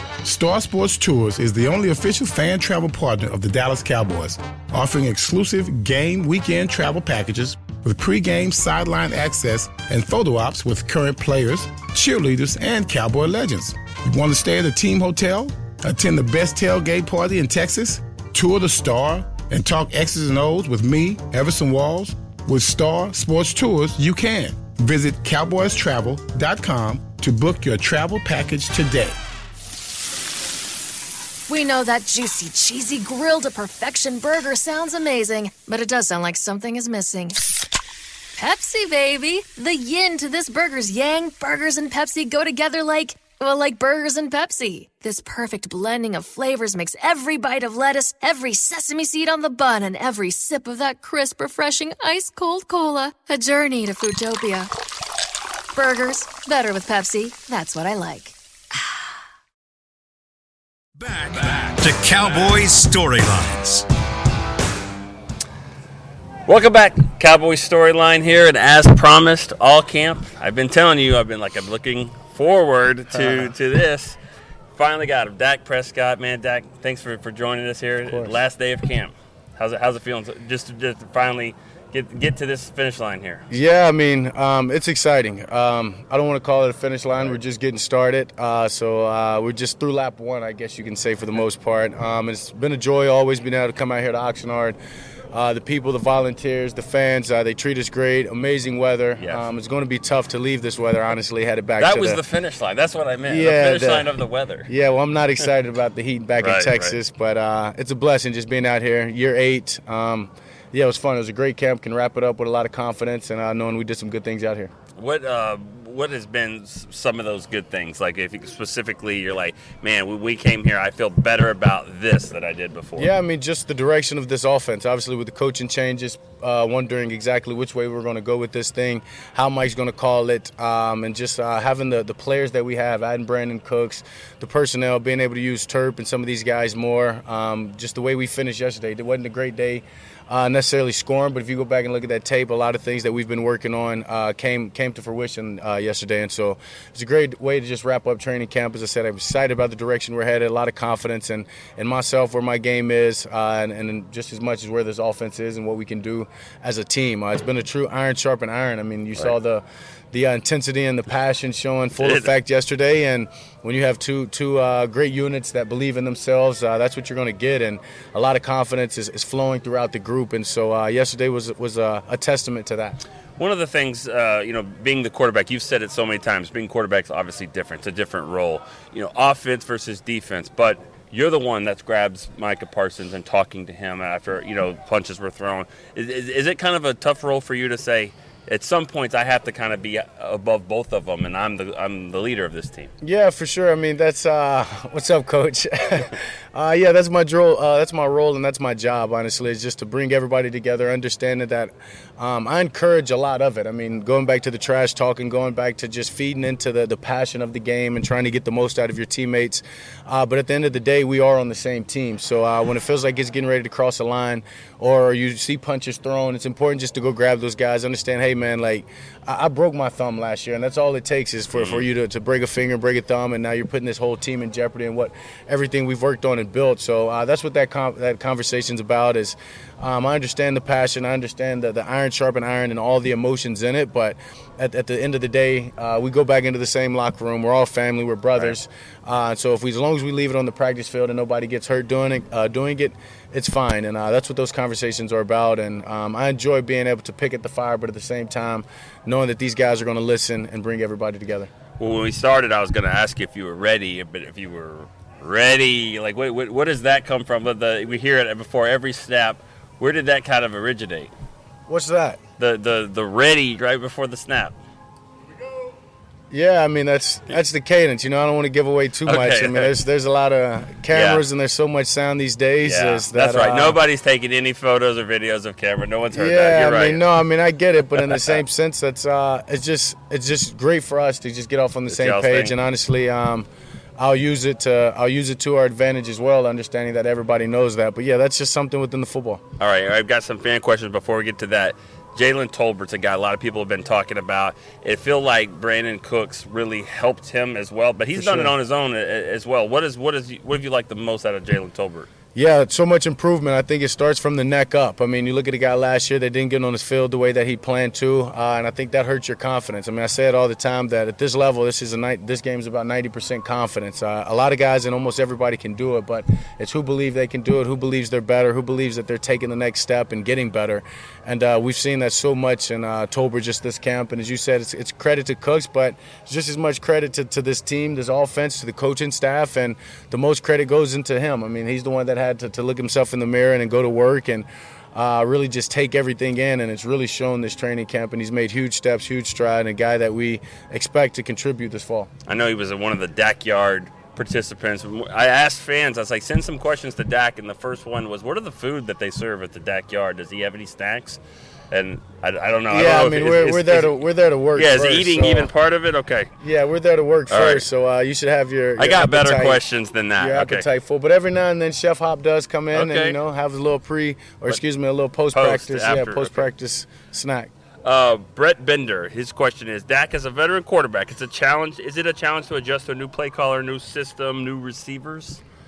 Star Sports Tours is the only official fan travel partner of the Dallas Cowboys, offering exclusive game weekend travel packages with pre-game sideline access and photo ops with current players, cheerleaders, and Cowboy legends. You want to stay at a team hotel, attend the best tailgate party in Texas, tour the Star, and talk X's and O's with me, Everson Walls? With Star Sports Tours, you can. Visit cowboystravel.com to book your travel package today. We know that juicy, cheesy, grilled to perfection burger sounds amazing, but it does sound like something is missing. Pepsi, baby! The yin to this burger's yang, burgers and Pepsi go together like, well, like burgers and Pepsi. This perfect blending of flavors makes every bite of lettuce, every sesame seed on the bun, and every sip of that crisp, refreshing, ice cold cola a journey to Foodtopia. Burgers, better with Pepsi. That's what I like. Back, back to Cowboys Storylines. Welcome back, Cowboy Storyline here, and as promised, all camp. I've been telling you, I've been like I'm looking forward to to this. Finally got him, Dak Prescott. Man, Dak, thanks for, for joining us here. Last day of camp. How's it How's it feeling? Just to, just finally get get to this finish line here. Yeah, I mean, um, it's exciting. Um, I don't want to call it a finish line. We're just getting started. Uh, so uh, we're just through lap one, I guess you can say, for the most part. Um, it's been a joy always being able to come out here to Oxnard. Uh, the people, the volunteers, the fans, uh, they treat us great. Amazing weather. Yes. Um, it's going to be tough to leave this weather, honestly, headed back That was the, the finish line. That's what I meant. Yeah, the finish the- line of the weather. Yeah, well, I'm not excited about the heat back Right, in Texas, but uh, it's a blessing just being out here. Year eight. Um, yeah, it was fun. It was a great camp. Can wrap it up with a lot of confidence and uh, knowing we did some good things out here. What uh, what has been some of those good things? Like if you, specifically, you're like, man, we came here, I feel better about this that I did before. Yeah, I mean, just the direction of this offense. Obviously, with the coaching changes, uh, wondering exactly which way we're going to go with this thing, how Mike's going to call it, um, and just uh, having the, the players that we have, adding Brandin Cooks, the personnel, being able to use Turp and some of these guys more. Um, just the way we finished yesterday. It wasn't a great day. Uh, necessarily scoring, but if you go back and look at that tape, a lot of things that we've been working on uh, came came to fruition uh, yesterday, and so it's a great way to just wrap up training camp. As I said, I'm excited about the direction we're headed, a lot of confidence in, in myself, where my game is, uh, and, and just as much as where this offense is and what we can do as a team. Uh, it's been a true iron sharpen iron. I mean, you saw the the uh, intensity and the passion showing full effect yesterday, and when you have two two uh, great units that believe in themselves, uh, that's what you're going to get, and a lot of confidence is, is flowing throughout the group. And so uh, yesterday was was a, a testament to that. One of the things, uh, you know, being the quarterback, you've said it so many times. Being quarterback is obviously different. It's a different role. You know, offense versus defense, but. You're the one that grabs Micah Parsons and talking to him after you know punches were thrown. Is, is, is it kind of a tough role for you to say? At some points, I have to kind of be above both of them, and I'm the I'm the leader of this team. Yeah, for sure. I mean, that's uh, what's up, Coach. Uh, yeah, that's my role. Uh, that's my role, and that's my job. Honestly, is just to bring everybody together, understanding that um, I encourage a lot of it. I mean, going back to the trash talking, going back to just feeding into the, the passion of the game and trying to get the most out of your teammates. Uh, but at the end of the day, we are on the same team. So uh, when it feels like it's getting ready to cross a line, or you see punches thrown, it's important just to go grab those guys. Understand, hey man, like I, I broke my thumb last year, and that's all it takes is for, for you to, to break a finger, break a thumb, and now you're putting this whole team in jeopardy and what everything we've worked on and built. So uh, that's what that com- that conversation's about. Is um, I understand the passion, I understand the, the iron sharpen iron and all the emotions in it, but at, at the end of the day, uh, we go back into the same locker room. We're all family, we're brothers. Right. Uh, so if we, as long as we leave it on the practice field and nobody gets hurt doing it, uh, doing it, it's fine. And uh, that's what those conversations are about. And um, I enjoy being able to pick at the fire, but at the same time, knowing that these guys are going to listen and bring everybody together. Well, when we started, I was going to ask if you were ready, but if you were ready, like, what, what, what does that come from? The, we hear it before every snap. Where did that kind of originate? What's that? The the the ready right before the snap. Yeah, I mean that's that's the cadence. You know, I don't want to give away too okay. much. I mean, there's there's a lot of cameras yeah. and there's so much sound these days. Yeah, that, that's right. Uh, Nobody's taking any photos or videos of camera. No one's heard yeah, that. You're I right. mean, no, I mean I get it, but in the same sense, that's uh, it's just it's just great for us to just get off on the it's same page. Thing. And honestly, um, I'll use it to I'll use it to our advantage as well, understanding that everybody knows that. But yeah, that's just something within the football. All right, I've got some fan questions before we get to that. Jalen Tolbert's a guy a lot of people have been talking about. It feel like Brandin Cooks really helped him as well, but he's For done sure. it on his own eh, eh, as well. What is what is what have you liked the most out of Jalen Tolbert? Yeah, so much improvement. I think it starts from the neck up. I mean, you look at the guy last year that didn't get on his field the way that he planned to, uh, and I think that hurts your confidence. I mean, I say it all the time that at this level, this is a night. This game is about 90% confidence. Uh, a lot of guys and almost everybody can do it, but it's who believe they can do it, who believes they're better, who believes that they're taking the next step and getting better. And uh, we've seen that so much in uh, Tolbert just this camp. And as you said, it's, it's credit to Cooks, but just as much credit to, to this team, this offense, to the coaching staff, and the most credit goes into him. I mean, he's the one that had to, to look himself in the mirror and go to work and uh, really just take everything in. And it's really shown this training camp, and he's made huge steps, huge stride, and a guy that we expect to contribute this fall. I know he was one of the Dak Yard participants. I asked fans, I was like, send some questions to Dak, and the first one was, what are the food that they serve at the Dak Yard? Does he have any snacks? And I, I don't know. Yeah, I, I mean, we're, we're there to we're there to work. Yeah, is first, eating so. even part of it? Okay. Yeah, we're there to work All first, right. so uh, you should have your. your I got appetite, better questions than that. Your okay. appetite full, but every now and then Chef Hop does come in okay. and you know have a little pre or but excuse me a little post practice yeah post practice okay. snack. Uh, Brett Bender, his question is: Dak as a veteran quarterback, it's a challenge. Is it a challenge to adjust to a new play caller, new system, new receivers?